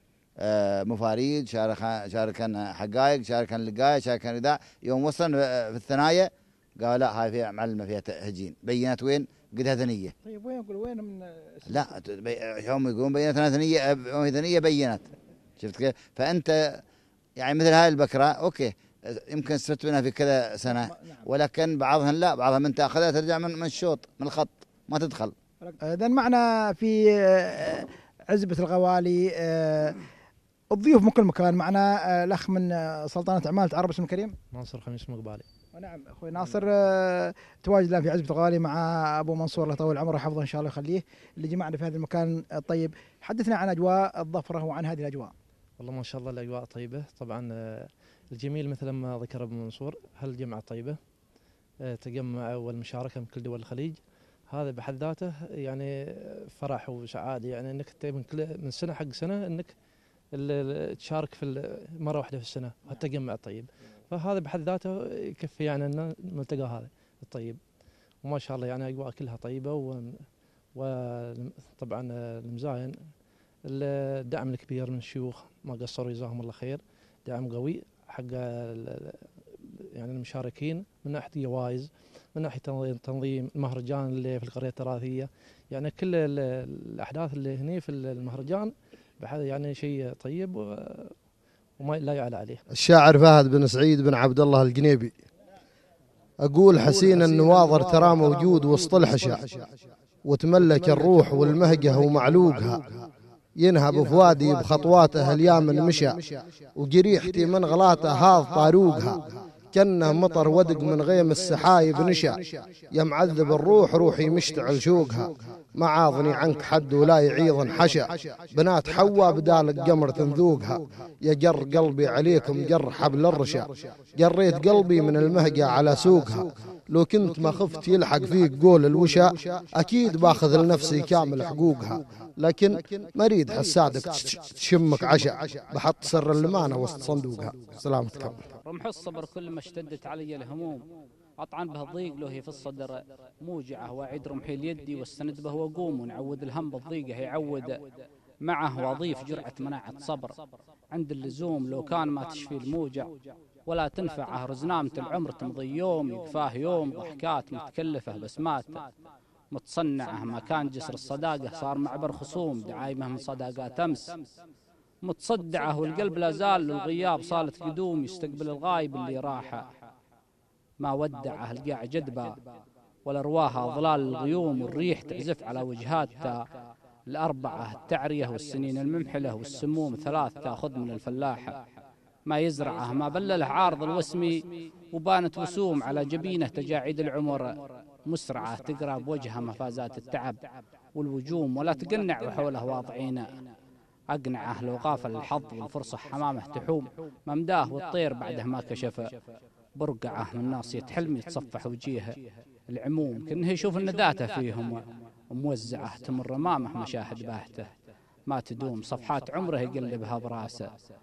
آه، مفاريد شاركا حقائق شاركا لقاية شاركا رداء. يوم وصلنا في الثنايا قال لا هاي فيها معلمة فيها هجين. بينت وين؟ قدها ثنية. طيب وين؟ يقول وين من لا هم يقولون بينت أنا ثنيه ثنية بينت. شفت كيف؟ فأنت يعني مثل هاي البكرة أوكي. يمكن استفدت منها في كذا سنة. ولكن بعضهم لا بعضهم انت تأخذها ترجع من من الشوط من الخط ما تدخل. اذا معنا في آه، عزبة الغوالي آه، الضيوف من كل مكان معنا. آه، الأخ من سلطنة عمان تعرف اسم الكريم ناصر خميس مقبالي. نعم أخوي ناصر تواجد الآن في عزبة الغوالي مع أبو منصور الله يطول عمره ويحفظه إن شاء الله ويخليه اللي جمعنا في هذا المكان الطيب. حدثنا عن أجواء الظفرة وعن هذه الأجواء. والله ما شاء الله الأجواء طيبة. طبعا الجميل مثل ما ذكر ابو منصور هالجمعه طيبة؟ آه، تجمع والمشاركه من كل دول الخليج. هذا بحد ذاته يعني فرح وسعادة يعني إنك من كل من سنة حق سنة إنك تشارك في مرة واحدة في السنة هالتجمع الطيب. فهذا بحد ذاته يكفي يعني ان الملتقى هذا الطيب. وما شاء الله يعني أجواء كلها طيبة و وطبعا المزاين. الدعم الكبير من الشيوخ ما قصروا جزاهم الله خير. دعم قوي. حق يعني المشاركين من ناحية جوائز من ناحية تنظيم المهرجان اللي في القرية التراثية. يعني كل ال- الأحداث اللي هني في المهرجان بحد يعني شيء طيب وما لا يعلى عليه. الشاعر فهد بن سعيد بن عبد الله الجنيبي. أقول حسين النواظر ترى موجود وسط الحشا وتملك الروح والمهجة ومعلوقها. ينهب فؤادي بخطواته اليامن مشى وجريحتي من غلاته هاض طاروقها. كنه مطر ودق من غيم السحايب نشا يا معذب الروح روحي مشتعل شوقها. ما عاضني عنك حد ولا يعيض حشا. بنات حوا بدال القمر تنذوقها. يا جر قلبي عليكم جر حبل الرشا. جريت قلبي من المهجة على سوقها. لو كنت ما خفت يلحق فيك قول الوشا أكيد بأخذ لنفسي كامل حقوقها لكن ما اريد حسادك تش- تشمك عشا بحط سر الامانه وسط صندوقها. سلامتكم رمح الصبر كل ما اشتدت علي الهموم. أطعن به الضيق له هي في الصدر. موجعة وأعيد رمحي ليدي واستند به وأقوم ونعود الهم بالضيقة يعود معه وأضيف جرعة مناعة صبر. عند اللزوم لو كان ما تشفي الموجع. ولا تنفعه رزنامة العمر تمضي يوم يكفاه يوم. ضحكات متكلفة بسمات متصنعة ما كان جسر الصداقة. صار معبر خصوم دعايمه من صداقات أمس متصدعة والقلب لا زال للغياب. صالة قدوم يستقبل الغايب اللي راحه ما ودعه القاع جدبا والأرواح ظلال الغيوم. والريح تعزف على وجهاتها. الأربعة التعرية والسنين الممحلة والسموم ثلاث تأخذ من الفلاحة ما يزرعه ما بلله عارض الوسمي وبانت وسوم على جبينة تجاعيد العمر. مسرعة تقرأ بوجهها مفازات التعب والوجوم ولا تقنع وحوله واضعين أقنعه لو غافل الحظ والفرصة حمامه تحوم. ممداه والطير بعده ما كشف. برقعه من ناصية حلم يتصفح وجيهه. العموم كأنه يشوف ان ذاته فيهم وموزعه. تمر امامه مشاهد باهته. ما تدوم صفحات عمره يقلبها براسه.